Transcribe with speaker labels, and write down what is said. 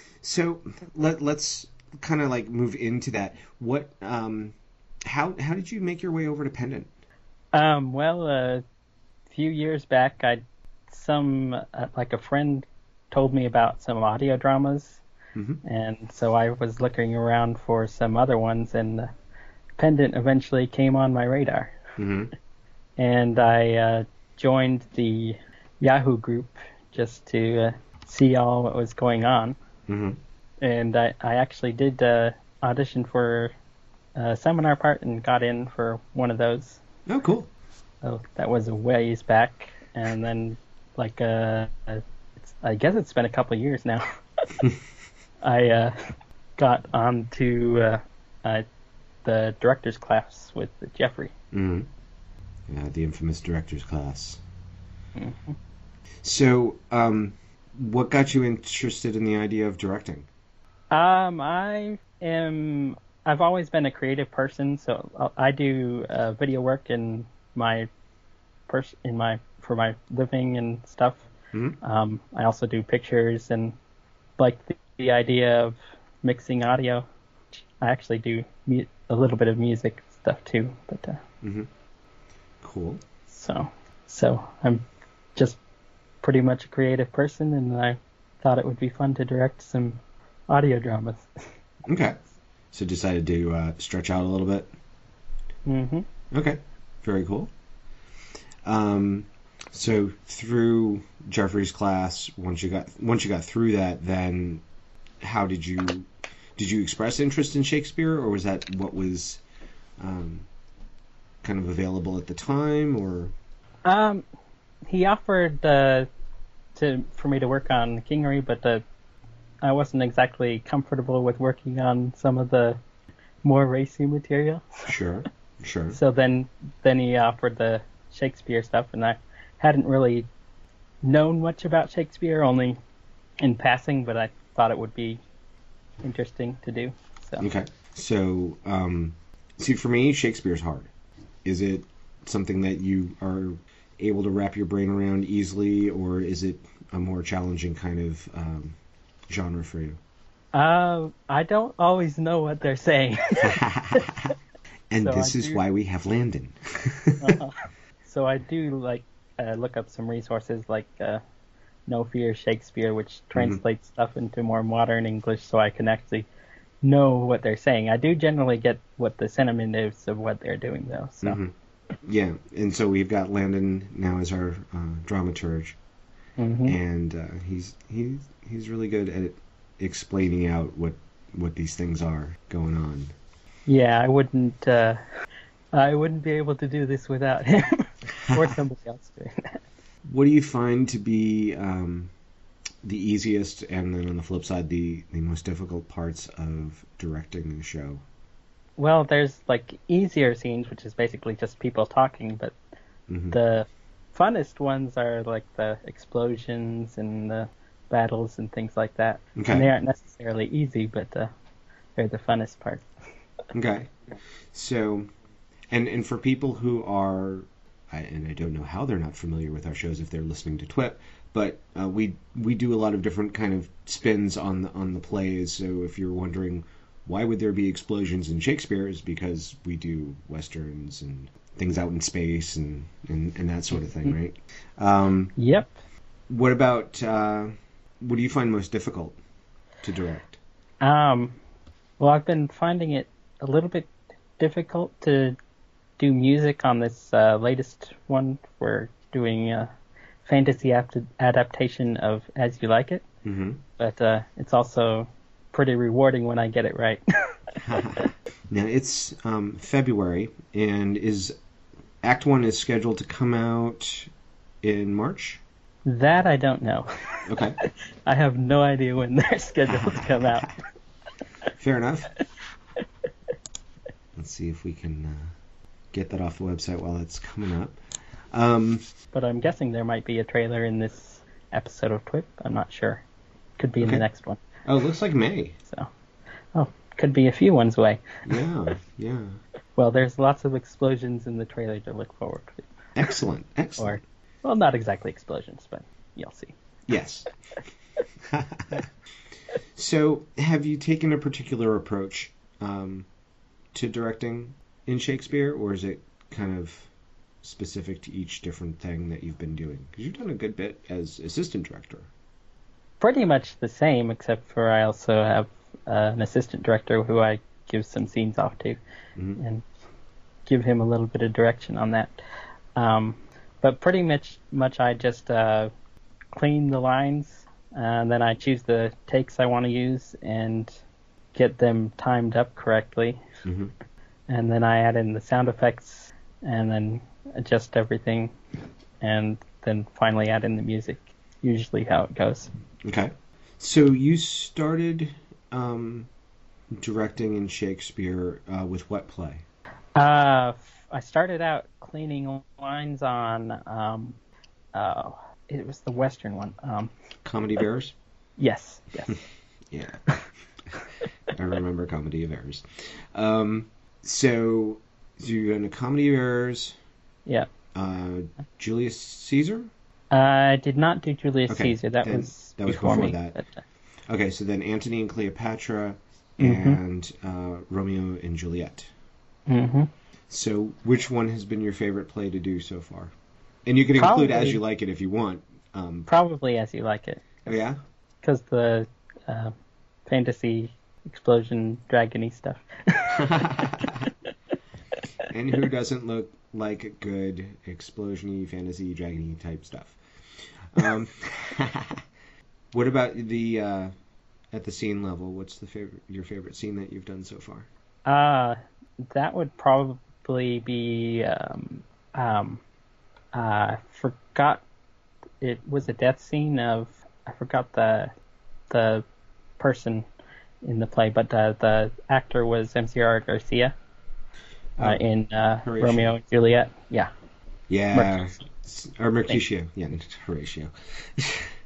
Speaker 1: so let let's kind of like move into that. What um, how how did you make your way over to Pendant?
Speaker 2: Um well, a few years back I some uh, like a friend told me about some audio dramas.
Speaker 1: Mhm.
Speaker 2: And so I was looking around for some other ones and uh, Pendant eventually came on my radar.
Speaker 1: Mm-hmm.
Speaker 2: and I uh, joined the Yahoo group just to uh, see all what was going on.
Speaker 1: Mm-hmm.
Speaker 2: And I, I actually did uh, audition for a seminar part and got in for one of those.
Speaker 1: Oh, cool.
Speaker 2: So that was a ways back. And then, like, uh, uh, it's, I guess it's been a couple of years now. I uh, got on to uh, uh, the director's class with Jeffrey.
Speaker 1: hmm Yeah, the infamous director's class. So, um, what got you interested in the idea of directing?
Speaker 2: Um, I am. I've always been a creative person, so I- I do uh, video work in my pers- in my for my living and stuff.
Speaker 1: Mhm.
Speaker 2: Um, I also do pictures and like the, the idea of mixing audio. I actually do mu- a little bit of music stuff too, but uh,
Speaker 1: Cool.
Speaker 2: so so I'm just pretty much a creative person, and I thought it would be fun to direct some audio dramas.
Speaker 1: Okay. So decided to uh, stretch out a little bit.
Speaker 2: hmm
Speaker 1: Okay. Very cool. Um, so through Jeffrey's class, once you got once you got through that, then how did you did you express interest in Shakespeare, or was that what was um, kind of available at the time, or
Speaker 2: Um, he offered uh, to for me to work on Kingery, but uh, I wasn't exactly comfortable with working on some of the more racy material.
Speaker 1: Sure, sure.
Speaker 2: So then, then he offered the Shakespeare stuff, and I hadn't really known much about Shakespeare, only in passing. But I thought it would be interesting to do. So
Speaker 1: Okay. So, um, see, for me, Shakespeare's hard. Is it something that you are able to wrap your brain around easily, or is it a more challenging kind of um, genre for you?
Speaker 2: uh, I don't always know what they're saying.
Speaker 1: And
Speaker 2: So
Speaker 1: this
Speaker 2: I
Speaker 1: is
Speaker 2: do-
Speaker 1: why we have Landon.
Speaker 2: So I do like uh, look up some resources like uh, No Fear Shakespeare, which translates stuff into more modern English, so I can actually know what they're saying. I do generally get what the sentiment is of what they're doing, though. So
Speaker 1: yeah, and so we've got Landon now as our uh, dramaturge,
Speaker 2: Mhm.
Speaker 1: and uh, he's he's he's really good at explaining out what what these things are going on.
Speaker 2: yeah, I wouldn't uh, I wouldn't be able to do this without him or somebody else doing that.
Speaker 1: What do you find to be um, the easiest, and then on the flip side, the, the most difficult parts of directing the show?
Speaker 2: Well, there's like easier scenes, which is basically just people talking, but
Speaker 1: Mhm.
Speaker 2: the funnest ones are like the explosions and the battles and things like that.
Speaker 1: Okay.
Speaker 2: And they aren't necessarily easy, but uh, they're the funnest part.
Speaker 1: Okay. So, and and for people who are, I, and I don't know how they're not familiar with our shows if they're listening to TWIP, but uh, we we do a lot of different kind of spins on the on the plays. So if you're wondering why would there be explosions in Shakespeare, is because we do westerns and things out in space and and, and that sort of thing, right? Um,
Speaker 2: Yep.
Speaker 1: what about uh, what do you find most difficult to direct?
Speaker 2: Um, well, I've been finding it a little bit difficult to do music on this uh, latest one. We're doing a fantasy apt- adaptation of As You Like It,
Speaker 1: hmm
Speaker 2: but uh, it's also pretty rewarding when I get it right.
Speaker 1: Now it's um, February, and is Act One is scheduled to come out in March.
Speaker 2: that I don't know.
Speaker 1: Okay,
Speaker 2: I have no idea when their schedule to come out.
Speaker 1: fair enough. Let's see if we can uh, get that off the website while it's coming up. Um,
Speaker 2: But I'm guessing there might be a trailer in this episode of TWIP. I'm not sure. Could be in the
Speaker 1: Okay.
Speaker 2: next one.
Speaker 1: oh, it looks like May.
Speaker 2: So, oh, could be a few ones away.
Speaker 1: Yeah, yeah.
Speaker 2: Well, there's lots of explosions in the trailer to look forward to.
Speaker 1: Excellent,
Speaker 2: Or,
Speaker 1: excellent.
Speaker 2: well, not exactly explosions, but you'll see.
Speaker 1: Yes. so, have you taken a particular approach um, to directing in Shakespeare, or is it kind of specific to each different thing that you've been doing? Because you've done a good bit as assistant director.
Speaker 2: Pretty much the same, except for I also have uh, an assistant director who I give some scenes off to
Speaker 1: Mhm.
Speaker 2: and give him a little bit of direction on that. Um, but pretty much, much I just uh, clean the lines, and then I choose the takes I want to use and get them timed up correctly.
Speaker 1: Mhm.
Speaker 2: and then I add in the sound effects and then adjust everything and then finally add in the music. Usually how it goes.
Speaker 1: Okay. So you started um, directing in Shakespeare uh, with what play?
Speaker 2: Uh, f- I started out cleaning lines on um, uh, it was the western one. Um,
Speaker 1: Comedy of Errors?
Speaker 2: yes, yes.
Speaker 1: Hmm. Yeah. I remember Comedy of Errors. Um, so, so you're in a Comedy of Errors,
Speaker 2: yeah.
Speaker 1: uh, Julius Caesar?
Speaker 2: I did not do Julius
Speaker 1: Okay,
Speaker 2: Caesar. That
Speaker 1: then
Speaker 2: was
Speaker 1: that was
Speaker 2: before,
Speaker 1: before
Speaker 2: me.
Speaker 1: that.
Speaker 2: but, uh,
Speaker 1: Okay, so then Antony and Cleopatra
Speaker 2: Mhm.
Speaker 1: and uh, Romeo and Juliet.
Speaker 2: mhm.
Speaker 1: So which one has been your favorite play to do so far? And you can include As
Speaker 2: Probably-
Speaker 1: You Like It if you want. Um,
Speaker 2: Probably as you like it,
Speaker 1: yeah?
Speaker 2: because the uh, fantasy explosion dragony stuff.
Speaker 1: and who doesn't look like good explosiony fantasy dragony type stuff? Um, what about the uh, at the scene level? What's the favorite your favorite scene that you've done so far?
Speaker 2: Uh, that would probably be um um uh I forgot it was a death scene of I forgot the the person in the play, but uh, the actor was MCR Garcia uh,
Speaker 1: Oh,
Speaker 2: in uh,
Speaker 1: Horatio.
Speaker 2: Romeo and Juliet. Yeah,
Speaker 1: Yeah,
Speaker 2: Mercutio.
Speaker 1: or Mercutio. Yeah, not Horatio.